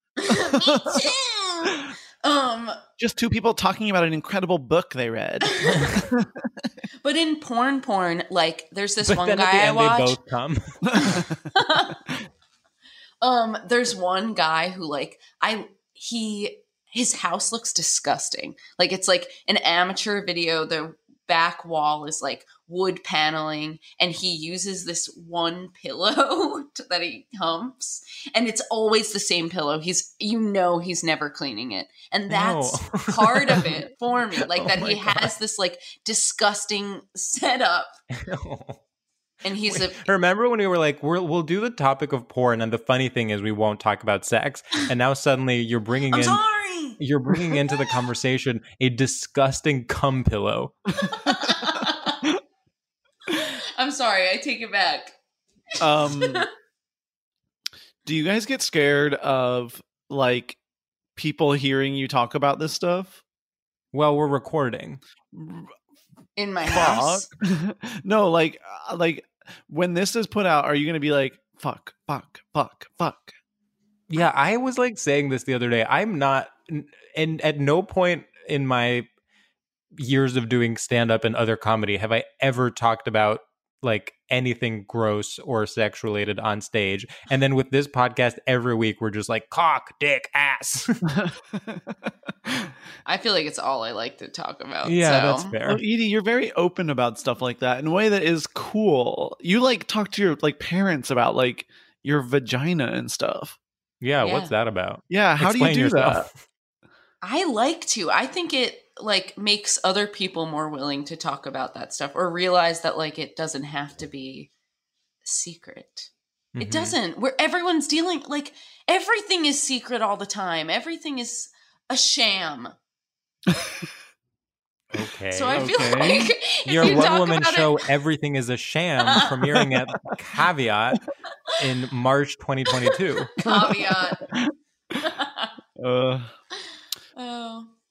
Me too. Um, Just two people talking about an incredible book they read. But in porn, porn, like there's this But one then at the guy I end, they watch. both come. um, there's one guy who like I he his house looks disgusting. Like it's like an amateur video. The back wall is like wood paneling, and he uses this one pillow to- that he humps, and it's always the same pillow. He's you know he's never cleaning it, and that's No. part of it for me. Like Oh that my he God. has this like disgusting setup. And he's a Remember when we were like, we're, we'll do the topic of porn, and the funny thing is, we won't talk about sex. And now suddenly, you're bringing I'm in sorry. you're bringing into the conversation a disgusting cum pillow. I'm sorry. I take it back. um do you guys get scared of like people hearing you talk about this stuff Well, we're recording. In my fuck house. no like uh, like when this is put out are you gonna be like fuck fuck fuck fuck Yeah, I was like saying this the other day. I'm not, and at no point in my years of doing stand up and other comedy have I ever talked about like anything gross or sex related on stage. And then with this podcast, every week we're just like cock, dick, ass. I feel like it's all I like to talk about. yeah, so. that's Oh, fair. Edie, you're very open about stuff like that in a way that is cool. You like talk to your like parents about like your vagina and stuff. Yeah, Yeah. what's that about? Yeah, how Explain do you do that? yourself. I like to. I think it like makes other people more willing to talk about that stuff or realize that like it doesn't have to be secret. It Mhm. doesn't. Where everyone's dealing like everything is secret all the time. Everything is a sham. Mm-hmm, Okay. so I feel okay. like if Your you one talk woman about it- show, Everything is a Sham, premiering at Caveat in March 2022. caveat. Uh, oh.